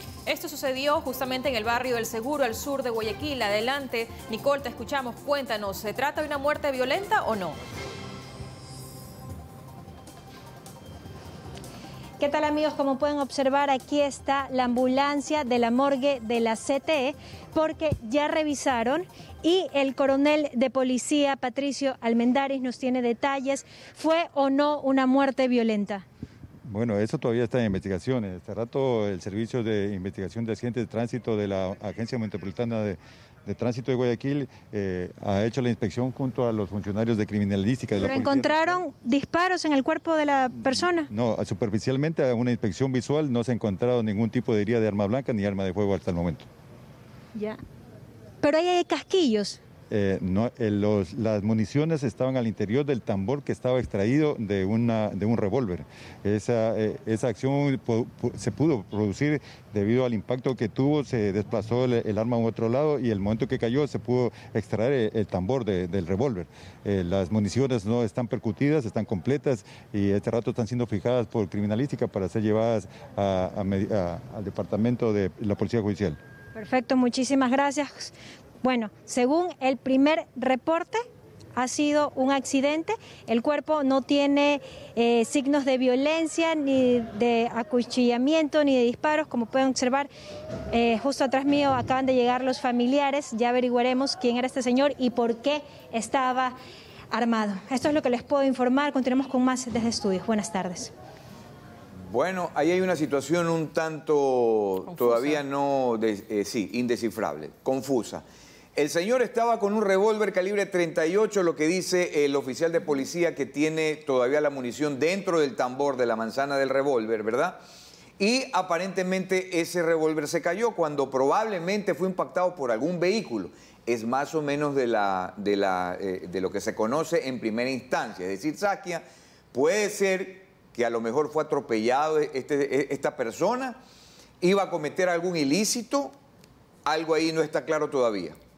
Esto sucedió justamente en el barrio del Seguro, al sur de Guayaquil. Adelante, Nicole, te escuchamos. Cuéntanos, ¿se trata de una muerte violenta o no? ¿Qué tal amigos? Como pueden observar, aquí está la ambulancia de la morgue de la CTE porque ya revisaron y el coronel de policía Patricio Almendaris nos tiene detalles. ¿Fue o no una muerte violenta? Bueno, eso todavía está en investigación. Este rato el Servicio de Investigación de Accidentes de Tránsito de la Agencia Metropolitana de, Tránsito de Guayaquil eh, ha hecho la inspección junto a los funcionarios de criminalística. De ¿Pero encontraron disparos en el cuerpo de la persona? No, superficialmente a una inspección visual no se ha encontrado ningún tipo de herida de arma blanca ni arma de fuego hasta el momento. Ya. Pero ahí hay casquillos. Eh, eh, las municiones estaban al interior del tambor que estaba extraído de, una, de un revólver. Esa, eh, esa acción se pudo producir debido al impacto que tuvo, se desplazó el, arma a otro lado y el momento que cayó se pudo extraer el, tambor del revólver. las municiones no están percutidas, están completas y este rato están siendo fijadas por criminalística para ser llevadas al departamento de la Policía Judicial. Perfecto, muchísimas gracias. Bueno, según el primer reporte, ha sido un accidente. El cuerpo no tiene eh, signos de violencia, ni de acuchillamiento, ni de disparos. Como pueden observar, eh, justo atrás mío acaban de llegar los familiares. Ya averiguaremos quién era este señor y por qué estaba armado. Esto es lo que les puedo informar. Continuamos con más desde estudios. Buenas tardes. Bueno, ahí hay una situación un tanto todavía no, eh, sí, indescifrable, confusa. El señor estaba con un revólver calibre 38, lo que dice el oficial de policía que tiene todavía la munición dentro del tambor de la manzana del revólver, ¿verdad? Y aparentemente ese revólver se cayó cuando probablemente fue impactado por algún vehículo. Es más o menos de, eh, lo que se conoce en primera instancia. Es decir, Saquia, puede ser que a lo mejor fue atropellado este, esta persona, iba a cometer algún ilícito, algo ahí no está claro todavía.